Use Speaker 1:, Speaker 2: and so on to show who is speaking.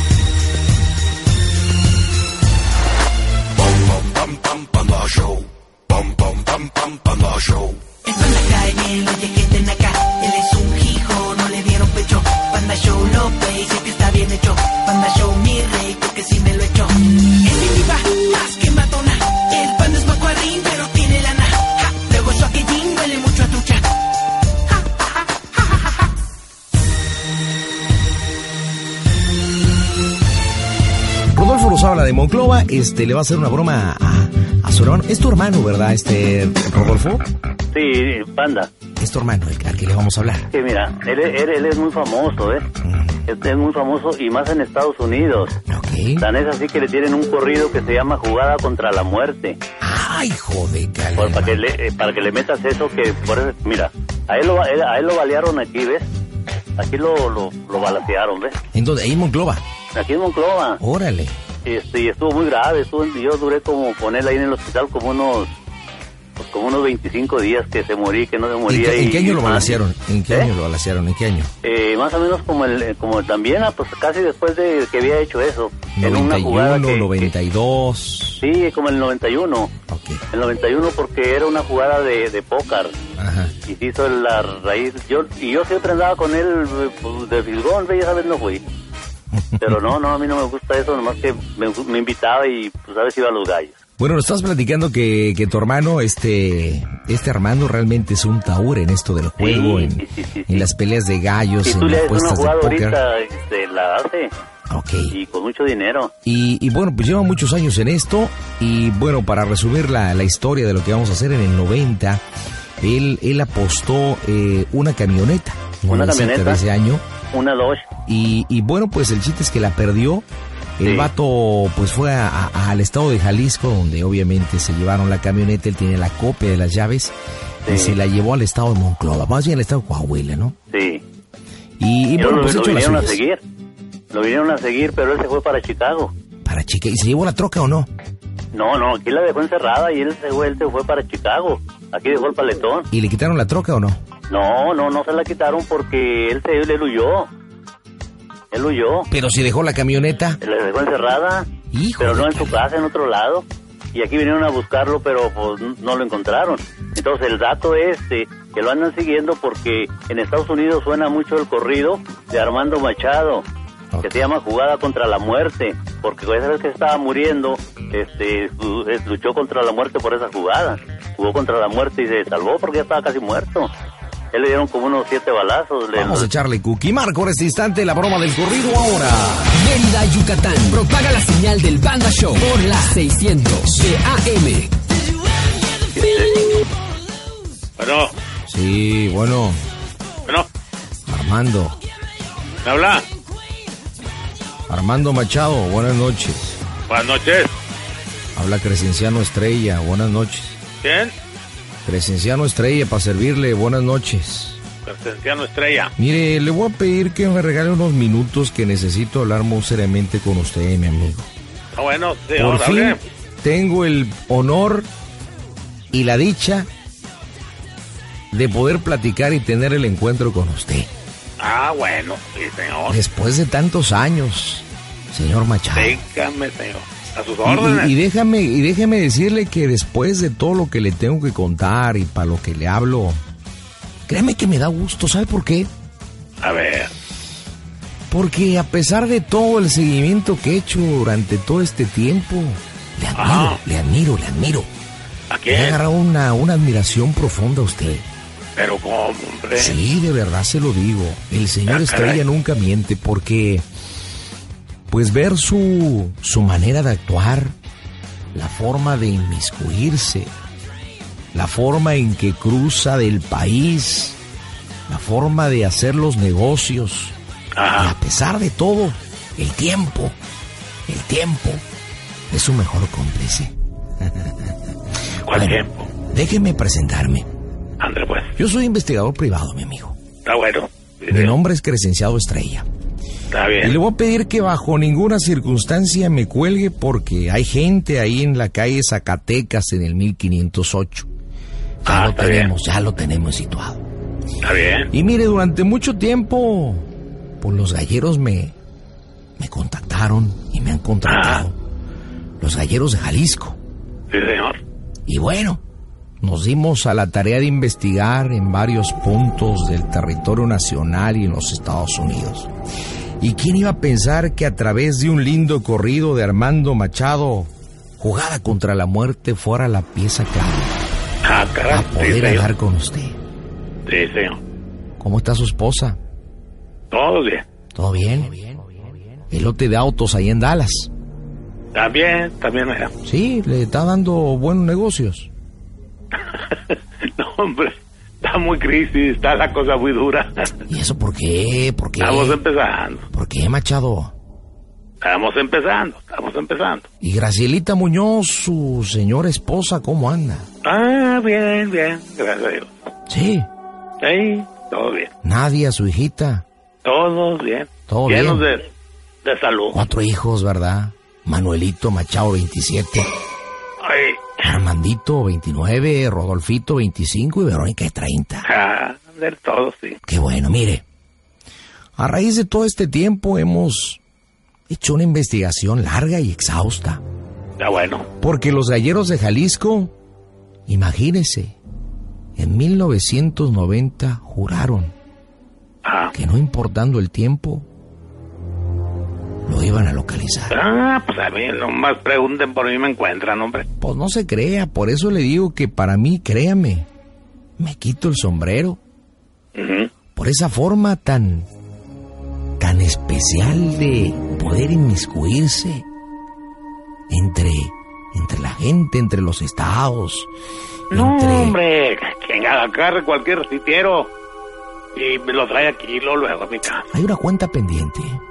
Speaker 1: Esto en la calle, lo gente en acá. Él es un hijo, no le dieron pecho. Panda Show López, sé que está bien hecho. Panda Show mi rey, porque sí me lo echó. Es mi diva, más que matona. El panda es macuarrín, pero tiene lana. Ja, luego su aquellín huele mucho a trucha.
Speaker 2: Rodolfo nos habla de Monclova, este, le va a hacer una broma a, a su hermano. Es tu hermano, ¿verdad, este, Rodolfo?
Speaker 3: Sí, panda.
Speaker 2: Es tu hermano el al que le vamos a hablar. Mm,
Speaker 3: Que mira, él, él- él es muy famoso, ¿eh? Es, es muy famoso y más en Estados Unidos.
Speaker 2: Ok.
Speaker 3: Tan es así que le tienen un corrido que se llama Jugada contra la Muerte.
Speaker 2: Ay, joder,
Speaker 3: Por-
Speaker 2: calma.
Speaker 3: para, que le, eh, para que le metas eso que... Por eso, mira, a él, lo, a él- a él lo balearon aquí, ¿ves? Aquí lo, lo, lo balacearon, ¿ves?
Speaker 2: Entonces, ahí en Monclova.
Speaker 3: Aquí en Monclova.
Speaker 2: Órale.
Speaker 3: Este, y estuvo muy grave. estuvo- yo duré como ponerla ahí en el hospital como unos... pues, como unos 25 días que se morí, que no se
Speaker 2: ¿En
Speaker 3: moría.
Speaker 2: qué,
Speaker 3: y-
Speaker 2: en qué año lo
Speaker 3: y-
Speaker 2: balancearon? ¿En qué
Speaker 3: ¿Eh?
Speaker 2: año lo balancearon? ¿En qué año?
Speaker 3: Eh, más o menos como el, como también, ah, pues casi después de que había hecho eso. en una jugada
Speaker 2: 91,
Speaker 3: que- que-
Speaker 2: 92.
Speaker 3: sí, como el 91.
Speaker 2: Ok.
Speaker 3: El 91 porque era una jugada de, de póker.
Speaker 2: Ajá.
Speaker 3: Y se hizo la raíz. Yo, y yo siempre andaba con él eh, pues, de filgón, ve, esa vez no fui. Pero no, no, a mí no me gusta eso, nomás que me, me invitaba y pues a veces iba a los gallos.
Speaker 2: Bueno, nos estás platicando que, que tu hermano, este, este Armando realmente es un taur en esto del juego,
Speaker 3: Sí,
Speaker 2: en,
Speaker 3: sí, sí, sí.
Speaker 2: en las peleas de gallos,
Speaker 3: Si tú
Speaker 2: en
Speaker 3: le
Speaker 2: Pues las
Speaker 3: haces una
Speaker 2: apuestas de
Speaker 3: jugada
Speaker 2: póker.
Speaker 3: ahorita, este, la hace.
Speaker 2: Ok.
Speaker 3: Y con mucho dinero.
Speaker 2: Y, y bueno, pues lleva muchos años en esto. Y bueno, para resumir la, la historia de lo que vamos a hacer en el 90, él, él apostó eh, una camioneta.
Speaker 3: Una
Speaker 2: nuevecita
Speaker 3: camioneta.
Speaker 2: De ese año.
Speaker 3: Una Dodge.
Speaker 2: Y, y bueno, pues el chiste es que la perdió. El
Speaker 3: Sí.
Speaker 2: vato pues fue a- a- al estado de Jalisco, donde obviamente se llevaron la camioneta, él tiene la copia de las llaves, y
Speaker 3: Sí.
Speaker 2: se la llevó al estado de Monclova, más bien al estado de Coahuila, ¿no?
Speaker 3: Sí.
Speaker 2: Y, y bueno,
Speaker 3: Pero lo,
Speaker 2: pues hecho
Speaker 3: lo
Speaker 2: las
Speaker 3: vinieron a
Speaker 2: suyas.
Speaker 3: seguir. Lo vinieron a seguir, pero él se fue para Chicago.
Speaker 2: Para chica, ¿y se llevó la troca o no?
Speaker 3: No, no, aquí la dejó encerrada y él se fue, él se fue para Chicago. Aquí dejó el paletón.
Speaker 2: ¿Y le quitaron la troca o no?
Speaker 3: No, no, no se la quitaron porque él se él huyó. Él huyó.
Speaker 2: Pero si dejó la camioneta,
Speaker 3: La dejó encerrada,
Speaker 2: hijo.
Speaker 3: pero
Speaker 2: de
Speaker 3: no en
Speaker 2: ca-
Speaker 3: su casa, en otro lado. Y aquí vinieron a buscarlo, pero pues no lo encontraron. Entonces el dato es eh, que lo andan siguiendo porque en Estados Unidos suena mucho el corrido de Armando Machado. que se llama Jugada contra la Muerte, porque pues, esa vez que estaba muriendo, este, su- es- luchó contra la muerte por esa jugada. Jugó contra la muerte y se salvó porque ya estaba casi muerto. Él le dieron como unos siete balazos. le-
Speaker 2: Vamos a echarle cookie. Marco en este instante la broma del corrido ahora.
Speaker 4: Mérida, Yucatán. Propaga la señal del Panda Show por la 600 de AM.
Speaker 5: Bueno,
Speaker 2: Sí, bueno,
Speaker 5: bueno,
Speaker 2: Armando.
Speaker 5: ¿me habla?
Speaker 2: Armando Machado, buenas noches.
Speaker 5: Buenas noches.
Speaker 2: Habla Crescenciano Estrella, buenas noches.
Speaker 5: ¿Quién?
Speaker 2: Crescenciano Estrella, para servirle, buenas noches.
Speaker 5: Crescenciano Estrella.
Speaker 2: Mire, le voy a pedir que me regale unos minutos que necesito hablar muy seriamente con usted, mi amigo.
Speaker 5: Ah, bueno, sí,
Speaker 2: Por
Speaker 5: ahora,
Speaker 2: fin
Speaker 5: hable.
Speaker 2: tengo el honor y la dicha de poder platicar y tener el encuentro con usted.
Speaker 5: Ah, bueno, sí, señor.
Speaker 2: Después de tantos años, señor Machado.
Speaker 5: Dígame, señor. A sus
Speaker 2: Y-
Speaker 5: órdenes.
Speaker 2: Y, y déjame, y déjeme decirle que después de todo lo que le tengo que contar y para lo que le hablo, créame que me da gusto, ¿sabe por qué?
Speaker 5: A ver,
Speaker 2: Porque a pesar de todo el seguimiento que he hecho durante todo este tiempo, le admiro,
Speaker 5: Ajá.
Speaker 2: le admiro, le admiro.
Speaker 5: ¿a
Speaker 2: Le he
Speaker 5: quién?
Speaker 2: agarrado una, una admiración profunda a usted.
Speaker 5: Pero cómo, hombre.
Speaker 2: Sí, de verdad se lo digo. El señor
Speaker 5: Ah, caray.
Speaker 2: Estrella nunca miente porque, pues ver su, su manera de actuar, la forma de inmiscuirse, la forma en que cruza del país, la forma de hacer los negocios, y
Speaker 5: Ajá.
Speaker 2: a pesar de todo, el tiempo, El tiempo es su mejor cómplice.
Speaker 5: ¿Cuál
Speaker 2: Bueno,
Speaker 5: tiempo?
Speaker 2: Déjeme presentarme.
Speaker 5: André, pues.
Speaker 2: Yo soy investigador privado, mi amigo.
Speaker 5: Está bueno. Sí,
Speaker 2: Mi
Speaker 5: sí,
Speaker 2: nombre es Crescenciado Estrella.
Speaker 5: Está
Speaker 2: Y
Speaker 5: bien.
Speaker 2: le voy a pedir que bajo ninguna circunstancia me cuelgue porque hay gente ahí en la calle Zacatecas en el 1508. Ya
Speaker 5: Ah,
Speaker 2: lo
Speaker 5: está bien.
Speaker 2: tenemos, ya lo tenemos situado.
Speaker 5: Está bien.
Speaker 2: Y mire, durante mucho tiempo, pues los galleros me, me contactaron y me han contratado.
Speaker 5: Ah.
Speaker 2: Los galleros de Jalisco.
Speaker 5: Sí, señor.
Speaker 2: Y bueno, nos dimos a la tarea de investigar en varios puntos del territorio nacional y en los Estados Unidos. ¿Y quién iba a pensar que a través de un lindo corrido de Armando Machado, jugada contra la muerte fuera la pieza clave
Speaker 5: Ah,
Speaker 2: para
Speaker 5: caray. Sí,
Speaker 2: poder
Speaker 5: señor.
Speaker 2: hablar con usted?
Speaker 5: Sí, señor.
Speaker 2: ¿Cómo está su esposa?
Speaker 5: Todo bien.
Speaker 2: ¿Todo bien? El lote de autos ahí en Dallas.
Speaker 5: También, también era.
Speaker 2: Sí, le está dando buenos negocios.
Speaker 5: No, hombre. Está muy crisis, está la cosa muy dura.
Speaker 2: ¿Y eso por qué? ¿Por qué?
Speaker 5: Estamos empezando.
Speaker 2: ¿Por qué, Machado?
Speaker 5: Estamos empezando. Estamos empezando.
Speaker 2: Y Gracielita Muñoz, su señora esposa, ¿cómo anda?
Speaker 5: Ah, bien, bien. Gracias a Dios.
Speaker 2: Sí.
Speaker 5: Sí, todo bien.
Speaker 2: Nadia, su hijita.
Speaker 5: Todo bien.
Speaker 2: Todo
Speaker 5: Llenos
Speaker 2: bien.
Speaker 5: De, de salud.
Speaker 2: Cuatro hijos, ¿verdad? Manuelito Machado, 27.
Speaker 5: Ay,
Speaker 2: Armandito, 29. Rodolfito, 25. Y Verónica, 30.
Speaker 5: ah, del todo, sí.
Speaker 2: Qué bueno, mire. A raíz de todo este tiempo hemos hecho una investigación larga y exhausta.
Speaker 5: Está bueno.
Speaker 2: Porque los galleros de Jalisco, imagínese, en 1990 juraron
Speaker 5: Ah,
Speaker 2: que no importando el tiempo, lo iban a localizar.
Speaker 5: ah pues a mí nomás pregunten por mí me encuentran, hombre.
Speaker 2: Pues no se crea, por eso le digo que para mí, créame, me quito el sombrero
Speaker 5: Ujú.
Speaker 2: por esa forma tan tan especial de poder inmiscuirse entre entre la gente, entre los estados,
Speaker 5: No,
Speaker 2: entre
Speaker 5: hombre, quien agarre cualquier sitiero y me lo trae aquí lo luego a mi casa.
Speaker 2: hay una cuenta pendiente.